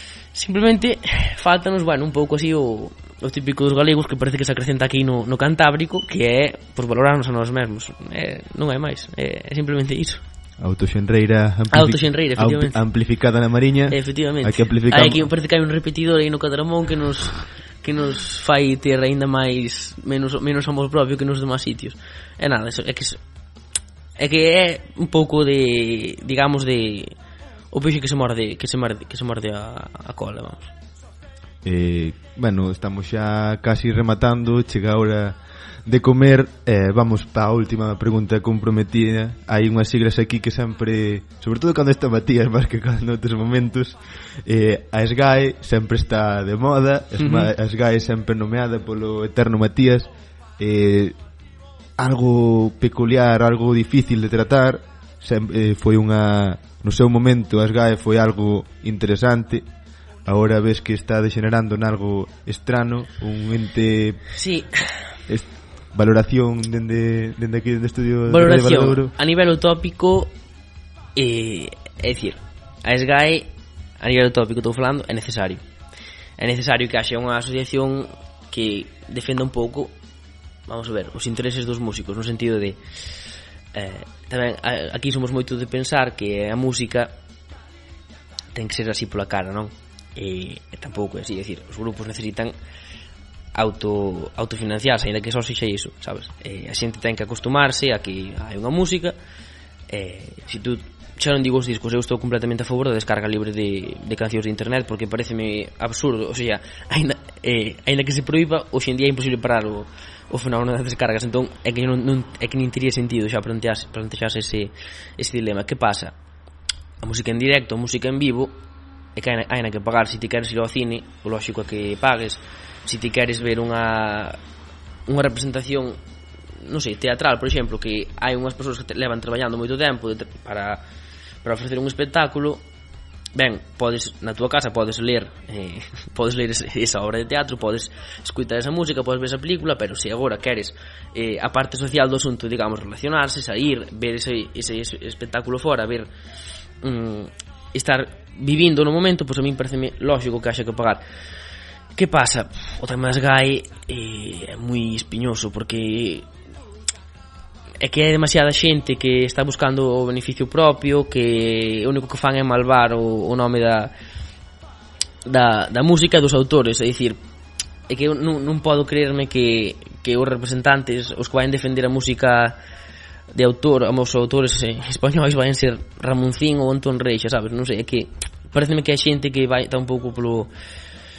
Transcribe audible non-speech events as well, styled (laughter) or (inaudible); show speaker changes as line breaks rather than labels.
simplemente faltanos, bueno, un pouco así o, o típico dos galegos que parece que se acrecenta aquí no, no Cantábrico, que é, por valorarnos a nós mesmos. Eh, non é máis, é, é simplemente iso.
Autoxenreira amplifi
Autoxenreira, efectivamente.
amplificada na Mariña.
Efectivamente.
Aquí amplificamos.
Aquí parece que hai un repetidor aí no cadramón que nos que nos fai ter aínda máis menos menos amor propio que nos demás sitios. É nada, é que é que é un pouco de digamos de o peixe que se morde, que se morde, que se morde a, a cola, vamos.
Eh, bueno, estamos xa casi rematando, chega a hora de comer eh, vamos pa a última pregunta comprometida. Hai unhas siglas aquí que sempre sobre todo cando está Matías máis que cando outros momentos eh, a SGAE sempre está de moda. Uh
-huh.
a SGAE sempre nomeada polo eterno Matías. Eh, algo peculiar algo difícil de tratar. Sempre, eh, foi unha no seu momento a SGAE foi algo interesante. Ahora ves que está degenerando en algo estrano un ente
sí.
Est Valoración dende, dende aquí, dende estudio
Valoración, de a nivel utópico eh, É dicir A SGAE, a nivel utópico Estou falando, é necesario. É necesario que haxe unha asociación Que defenda un pouco Vamos a ver, os intereses dos músicos No sentido de eh, tamén a, aquí somos moito de pensar que a música ten que ser así pola cara, non? E, e tampouco é así, decir, os grupos necesitan auto, autofinanciarse, ainda que só sexa iso, sabes? Eh, a xente ten que acostumarse a que hai unha música, eh, se tú xa non digo os discos, eu estou completamente a favor da descarga libre de, de cancións de internet porque pareceme absurdo, o sea, ainda, eh, ainda que se proíba, hoxe en día é imposible parar o, o fenómeno das descargas, entón é que non, non, é que nin teria sentido xa plantearse, plantearse ese, ese dilema. Que pasa? A música en directo, a música en vivo, é que hai, hai na que pagar se ti queres ir ao cine, o lógico é que pagues, se ti queres ver unha unha representación non sei, teatral, por exemplo, que hai unhas persoas que te levan traballando moito tempo de, para, para ofrecer un espectáculo ben, podes na túa casa podes ler eh, (laughs) podes ler esa obra de teatro podes escutar esa música, podes ver esa película pero se agora queres eh, a parte social do asunto, digamos, relacionarse sair, ver ese, ese, ese espectáculo fora ver mm, estar vivindo no momento, pois a min parece lógico que haxa que pagar. Que pasa? O tema das GAE eh, é moi espiñoso porque é que hai demasiada xente que está buscando o beneficio propio, que o único que fan é malvar o, o nome da, da, da música dos autores, é dicir, é que eu non, non podo creerme que, que os representantes, os que vayan defender a música de autor, os autores eh, (laughs) españois ser Ramoncín ou Antón Reixa, sabes? Non sei, é que pareceme que hai xente que vai tan pouco polo